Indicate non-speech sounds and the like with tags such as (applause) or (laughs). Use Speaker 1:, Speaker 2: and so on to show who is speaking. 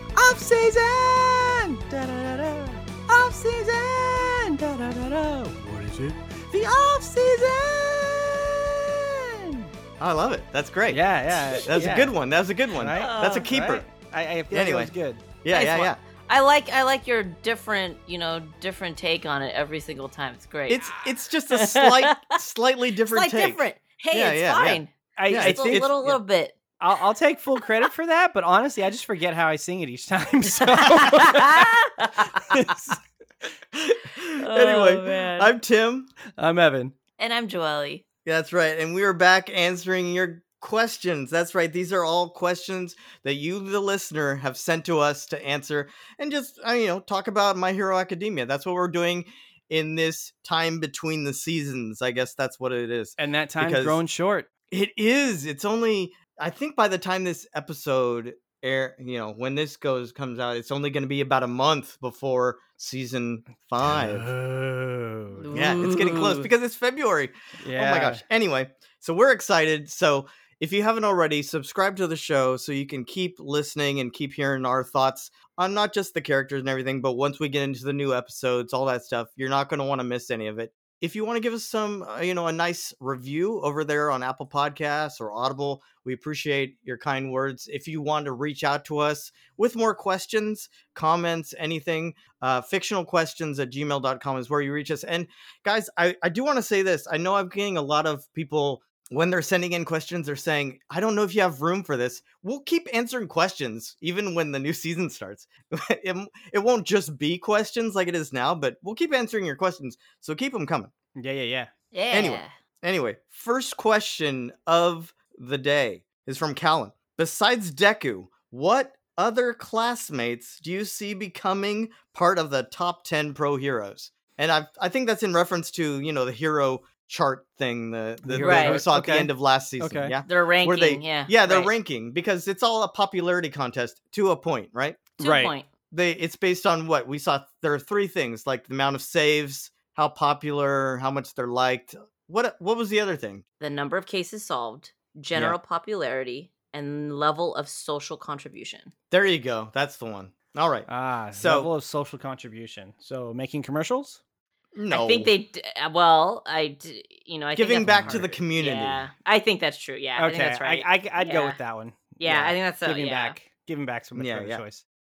Speaker 1: Off season! Da da da da. Off season! Da da da da.
Speaker 2: What is it?
Speaker 1: The off season!
Speaker 2: I love it. That's great.
Speaker 1: Yeah, yeah.
Speaker 2: That's a good one. That's a good one.
Speaker 1: Right?
Speaker 2: That's a
Speaker 3: Oh,
Speaker 2: keeper.
Speaker 1: I, I feel
Speaker 2: Anyway.
Speaker 1: like it was good.
Speaker 2: Yeah,
Speaker 3: Nice
Speaker 2: yeah,
Speaker 3: one.
Speaker 2: yeah.
Speaker 3: I like I like your different you know different take on it every single time. It's great.
Speaker 2: It's it's just a
Speaker 1: (laughs)
Speaker 2: slight, slightly different
Speaker 3: like
Speaker 2: take.
Speaker 3: different. Hey,
Speaker 2: Yeah,
Speaker 3: it's
Speaker 2: yeah, yeah.
Speaker 3: fine.
Speaker 1: I,
Speaker 2: Yeah,
Speaker 1: I
Speaker 3: It's
Speaker 2: it's-
Speaker 3: a
Speaker 1: think
Speaker 3: little
Speaker 2: yeah.
Speaker 3: little bit.
Speaker 1: I'll, I'll take full credit for that, but honestly, I just forget how I sing it each time. (laughs) So
Speaker 2: (laughs)
Speaker 1: Oh,
Speaker 2: anyway,
Speaker 3: man.
Speaker 2: I'm Tim.
Speaker 1: I'm Evan.
Speaker 3: and I'm Joelle.
Speaker 2: That's right. And we are back answering your questions. That's right. These are all questions that you, the listener, have sent to us to answer and just, uh, you know, talk about My Hero Academia. That's what we're doing in this time between the seasons. I guess that's what it is.
Speaker 1: And that time's
Speaker 2: Because-
Speaker 1: grown short.
Speaker 2: It is. It's only, I think by the time this episode air you know when this goes comes out it's only going to be about a month before season five
Speaker 1: Oh,
Speaker 2: yeah it's getting close
Speaker 3: Ooh.
Speaker 2: because it's february
Speaker 1: yeah.
Speaker 2: Oh my gosh. Anyway, so we're excited. So if you haven't already, subscribe to the show so you can keep listening and keep hearing our thoughts on not just the characters and everything, but once we get into the new episodes, all that stuff, you're not going to want to miss any of it. If you want to give us some, uh, you know, a nice review over there on Apple Podcasts or Audible, we appreciate your kind words. If you want to reach out to us with more questions, comments, anything, uh, fictional questions at gmail.com is where you reach us. And guys i, I do want to say this i know i'm getting a lot of people when they're sending in questions they're saying i don't know if you have room for this we'll keep answering questions even when the new season starts (laughs) it, it won't just be questions like it is now but we'll keep answering your questions so keep them coming
Speaker 1: Yeah, yeah, yeah.
Speaker 3: Yeah.
Speaker 2: Anyway. anyway first question of the day is from callan besides deku what other classmates do you see becoming part of the top 10 pro heroes and i i think that's in reference to you know the hero chart thing the,
Speaker 1: The
Speaker 2: the
Speaker 3: hero
Speaker 2: that we
Speaker 3: chart,
Speaker 2: saw at the
Speaker 1: okay.
Speaker 2: end of last season
Speaker 1: Okay.
Speaker 2: yeah
Speaker 3: They're ranking.
Speaker 2: Where they-
Speaker 3: yeah.
Speaker 2: yeah they're
Speaker 3: right.
Speaker 2: ranking because it's all a popularity contest to a point right
Speaker 3: Two
Speaker 1: Right.
Speaker 3: point.
Speaker 2: they it's based on what we saw there are three things like the amount of saves how popular how much they're liked what what was the other thing
Speaker 3: The number of cases solved, general popularity, and level of social contribution.
Speaker 2: there you go that's the one all right
Speaker 1: Ah,
Speaker 2: So-
Speaker 1: level of social contribution. So making commercials?
Speaker 2: no
Speaker 3: I think they. d- uh, Well, I. d- You know, I think
Speaker 2: giving
Speaker 3: that's
Speaker 2: back to the
Speaker 3: harder.
Speaker 2: community
Speaker 3: Yeah, I think that's true. Yeah, I think that's right.
Speaker 1: I, I, would go
Speaker 3: Yeah.
Speaker 1: with that one.
Speaker 3: yeah, I think that's a,
Speaker 1: giving
Speaker 3: yeah.
Speaker 1: back, giving back's a much
Speaker 2: Yeah,
Speaker 1: better
Speaker 2: yeah.
Speaker 1: choice.